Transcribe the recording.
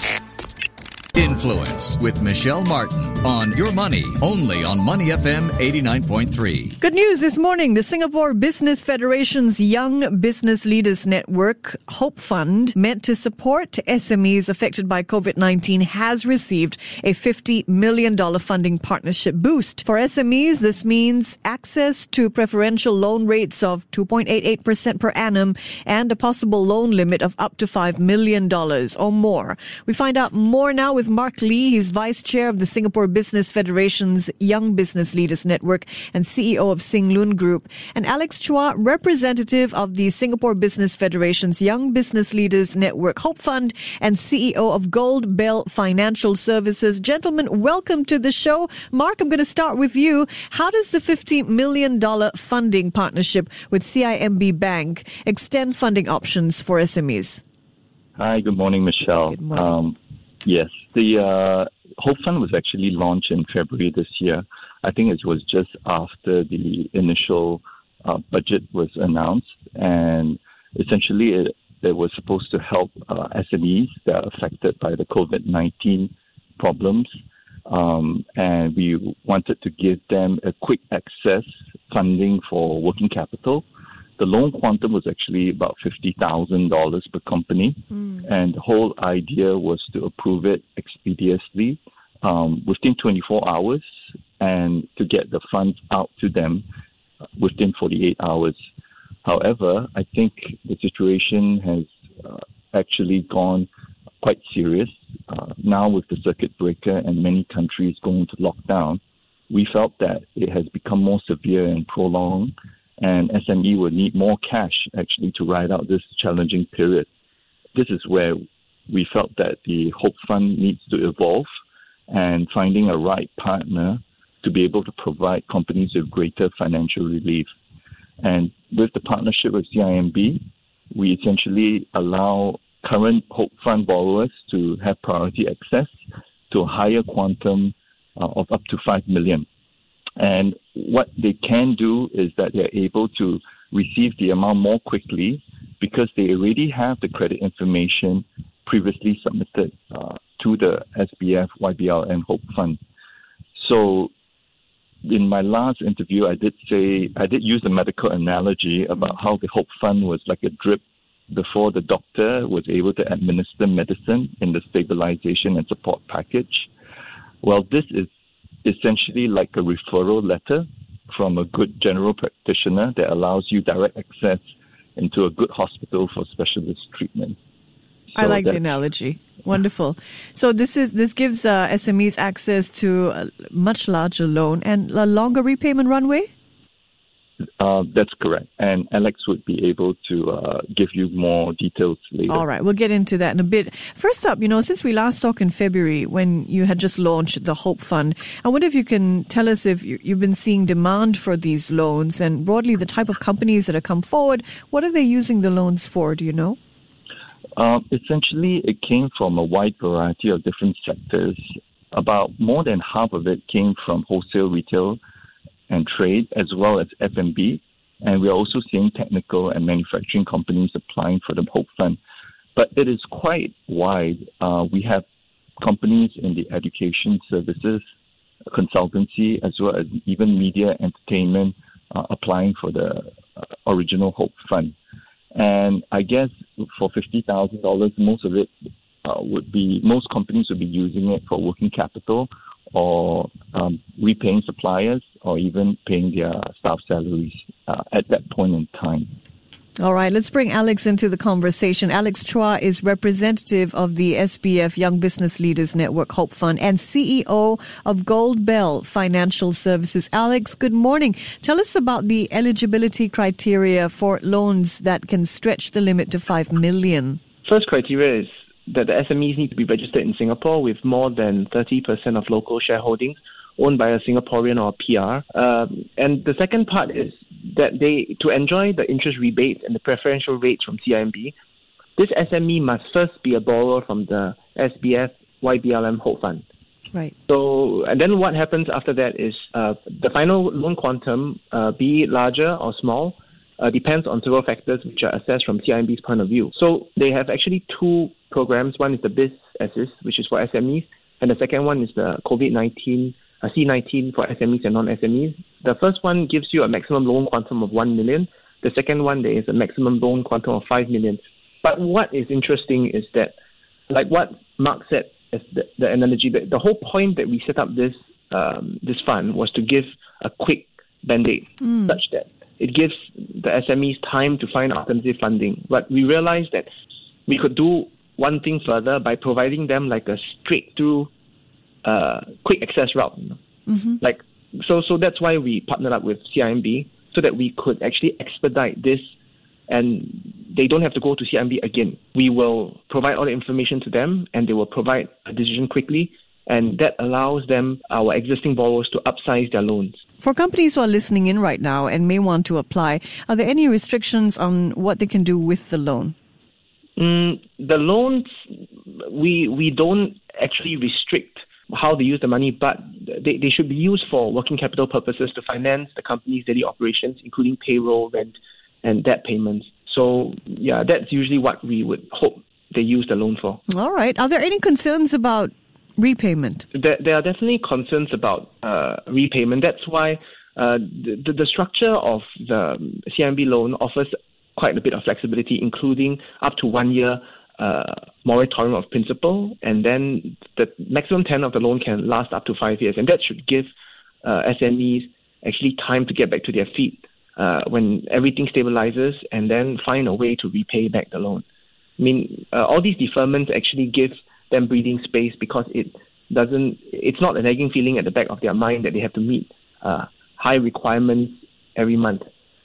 Influence with Michelle Martin on Your Money, only on Money FM 89.3. Good news this morning. The Singapore Business Federation's Young Business Leaders Network, Hope Fund, meant to support SMEs affected by COVID-19, has received a $50 million funding partnership boost. For SMEs, this means access to preferential loan rates of 2.88% per annum and a possible loan limit of up to $5 million or more. We find out more now with Mark Lee. He's Vice Chair of the Singapore Business Federation's Young Business Leaders Network and CEO of Sing Lun Group. And Alex Chua, representative of the Singapore Business Federation's Young Business Leaders Network Hope Fund and CEO of Goldbell Financial Services. Gentlemen, welcome to the show. Mark, I'm going to start with you. How does the $50 million funding partnership with CIMB Bank extend funding options for SMEs? Hi, good morning, Michelle. Good morning. Um, Yes, the uh, Hope Fund was actually launched in February this year. I think it was just after the initial uh, budget was announced, and essentially it, it was supposed to help uh, SMEs that are affected by the COVID 19 problems. Um, and we wanted to give them a quick access funding for working capital the loan quantum was actually about $50,000 per company. Mm. And the whole idea was to approve it expeditiously um, within 24 hours and to get the funds out to them within 48 hours. However, I think the situation has uh, actually gone quite serious. Uh, now, with the circuit breaker and many countries going to lockdown, we felt that it has become more severe and prolonged and SME will need more cash actually to ride out this challenging period. This is where we felt that the Hope Fund needs to evolve and finding a right partner to be able to provide companies with greater financial relief. And with the partnership with CIMB, we essentially allow current Hope Fund borrowers to have priority access to a higher quantum uh, of up to 5 million. And what they can do is that they're able to receive the amount more quickly because they already have the credit information previously submitted uh, to the SBF, YBL, and Hope Fund. So, in my last interview, I did say I did use a medical analogy about how the Hope Fund was like a drip before the doctor was able to administer medicine in the stabilization and support package. Well, this is essentially like a referral letter from a good general practitioner that allows you direct access into a good hospital for specialist treatment. So I like the analogy. Wonderful. So this is this gives uh, SMEs access to a much larger loan and a longer repayment runway. Uh, that's correct. And Alex would be able to uh, give you more details later. All right, we'll get into that in a bit. First up, you know, since we last talked in February when you had just launched the Hope Fund, I wonder if you can tell us if you've been seeing demand for these loans and broadly the type of companies that have come forward. What are they using the loans for? Do you know? Uh, essentially, it came from a wide variety of different sectors. About more than half of it came from wholesale retail and trade, as well as F&B. And we are also seeing technical and manufacturing companies applying for the Hope Fund. But it is quite wide. Uh, we have companies in the education services, consultancy, as well as even media entertainment uh, applying for the uh, original Hope Fund. And I guess for $50,000, most of it uh, would be, most companies would be using it for working capital or um, repaying suppliers or even paying their staff salaries uh, at that point in time. All right, let's bring Alex into the conversation. Alex Chua is representative of the SBF Young Business Leaders Network Hope Fund and CEO of Goldbell Financial Services. Alex, good morning. Tell us about the eligibility criteria for loans that can stretch the limit to 5 million. First criteria is that the SMEs need to be registered in Singapore with more than 30% of local shareholdings owned by a Singaporean or a PR. Um, and the second part is that they, to enjoy the interest rebates and the preferential rates from CIMB, this SME must first be a borrower from the SBF YBLN Hope Fund. Right. So, and then what happens after that is uh, the final loan quantum, uh, be it larger or small, uh, depends on several factors which are assessed from CIMB's point of view. So they have actually two programs. One is the Biz Assist, which is for SMEs, and the second one is the COVID 19 uh, C19 for SMEs and non SMEs. The first one gives you a maximum loan quantum of 1 million. The second one, there is a maximum loan quantum of 5 million. But what is interesting is that, like what Mark said as the, the analogy, the, the whole point that we set up this um, this fund was to give a quick band-aid mm. such that it gives the SMEs time to find alternative funding. But we realized that we could do one thing further by providing them like a straight through uh, quick access route. Mm-hmm. Like so so that's why we partnered up with CIMB so that we could actually expedite this and they don't have to go to CIMB again. We will provide all the information to them and they will provide a decision quickly and that allows them, our existing borrowers, to upsize their loans. For companies who are listening in right now and may want to apply, are there any restrictions on what they can do with the loan? Mm, the loans, we we don't actually restrict how they use the money, but they, they should be used for working capital purposes to finance the company's daily operations, including payroll, rent, and debt payments. So, yeah, that's usually what we would hope they use the loan for. All right. Are there any concerns about repayment? There, there are definitely concerns about uh, repayment. That's why uh, the, the structure of the CIMB loan offers quite a bit of flexibility, including up to one year uh, moratorium of principal, and then the maximum tenor of the loan can last up to five years, and that should give uh, SMEs actually time to get back to their feet uh, when everything stabilizes, and then find a way to repay back the loan. I mean, uh, all these deferments actually give them breathing space because it doesn't. It's not a nagging feeling at the back of their mind that they have to meet uh, high requirements every month.